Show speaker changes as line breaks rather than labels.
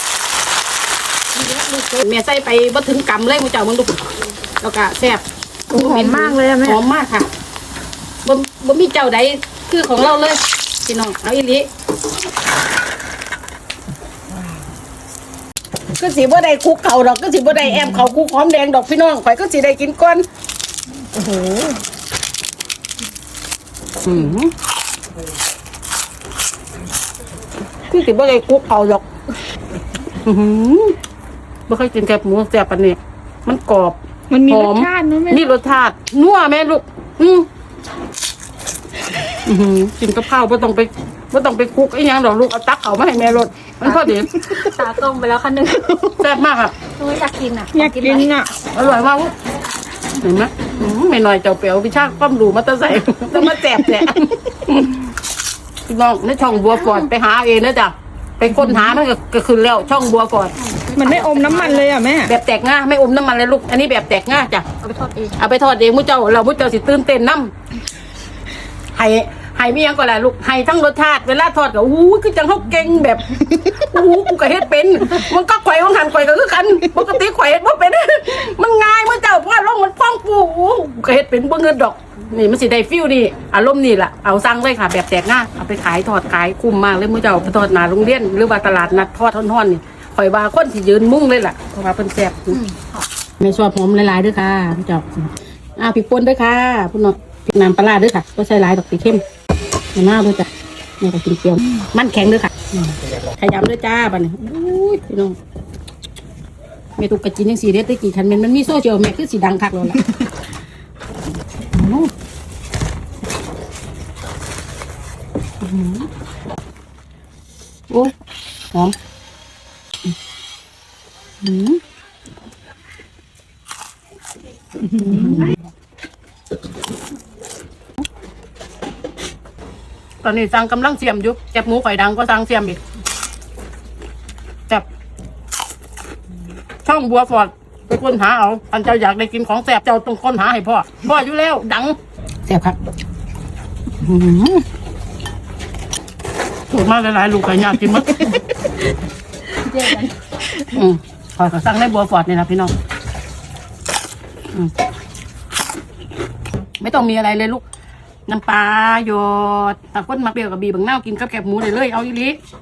แม่ใส่ไปบ่ถึงกำเลยมูเจ้ามึงดูแล้วก็แซ่บ
หอมมากเลยอะแม่
หอมมากค่ะบ่บ่มีเจ้าใดคือของเราเลยพี่น้องเอาอีหลีก็สิบ่ได้คลุกเขาดอกก็สิบ่ได้แอมเขาคุกหอมแดงดอกพี่น้องข่อยก็สิได้กินก่อน
โอ้โห
อืมคือสิบ่ได้คลุกเขาดอก อือหือบ่เคยกินแกบหมูแซ่บปานนี้มันกรอบ
มันมี
ห
ร
อ
ส
ม
ชาตินะแม่
นี่รสชาตินัวแม่ลูกอืมอื้อหือกินกับข้าวไม่ต้องไปไม่ต้องไปคลุกไอ้หยังดอกลูกเอาตักเขามาให้แม่รสมันพอดี
ตาต้มไปแล้วคันหนึ่ง
แซ่บมากอะ
ไม่อยากกินอะ
อยากกินอะ
อร่อยมากลูก เห็นไหมอื้อหือไม่น้อยเจ้าเปียวพิชาความรู้มาแตะใส่ต้องมาแสบแหละพี่น้องในช่องบัวฟอดไปหาเองนะจ๊ะไปค้นหามันก็ก็คือแล้วช่องบัวฟอด
มันไม่อมน้ำมันเลยอะแม่
แบบแตกง่าไม่อมน้ำมันเลยลูกอันนี้แบบแตกง่าจ้ะ
เอาไปทอดเอง
เอาไปทอดเองมุ้เจ้า เรามุ้เจ้าสิตื่นเต้นน้ำให้ ให้มีหยังก็แหละลูกให้ทั้งรสชาติเวลาทอดก็อู้คือจังเขาเก่งแบบอู้กูก็เฮ็ดเป็น มันก็ไขว่ของหันไขว่ก็คือกันปกติไขว่เฮ็ดบ่เป็น มันง่ายมุ้เจ้าเพราะว่าลงมันฟ้องปูอู้กูก็เฮ็ดเป็นบ่เงินดอก นี่มันสิได้ฟิลนี่อารมณ์นี่ล่ะเอาสั่งเลยค่ะ แบบแตกง่าเอาไปขายทอดขายคุ้มมากเลยมุ้เจ้าไปทอดหน้าโรงเรียนหรือว่าตลาดนัดทอดท่อนๆนี่ข่อยว่าคนที่ยืนมุ่งเลยล่ะเพราะว่าเพิ่นแซ่บไม่ชอบหอมหลายๆด้วยค่ะพี่จอกอ่าพริกป่นด้วยค่ะพุ่นเนาะพริกน้ำปลาร้าด้วยค่ะก็ใส่หลายดอกสีเข้ม มะนาวด้วยจ้ะนี่ก็กินเปรี้ยวมันแข็งด้วยค่ะขยำด้วยจ้าบัดนี้อุ้ยพี่น้องแม่ตุกกะจินยังสีเด็ดได้กี่คันมันมันมีโซเชียลแม่คือสีดังคักเลยล่ะโอ้หอมอืม ตอนนี้สั่งกำลังเสียมอยู่แกบหมูไข่ดังก็สั่งเสียมอีกแต่บช่องบัวฟอดไปค้นหาเอาอันเจ้าอยากได้กินของแสบเจ้าต้องค้นหาให้พ่อพ่ออยู่แล้วดังแสบครับถูกมากหลายๆลูกไก่ยากกินหมั้ง
เจ๊กัน
อืมพอยก็สั่งในบัวฟอดนี่นะพี่น้องอืมไม่ต้องมีอะไรเลยลูก น้ำปลาหยดตะก้นมาเปรี้ยวกับบีบางเน่ากินกับแกบหมูเลยเลยเอาอีหลี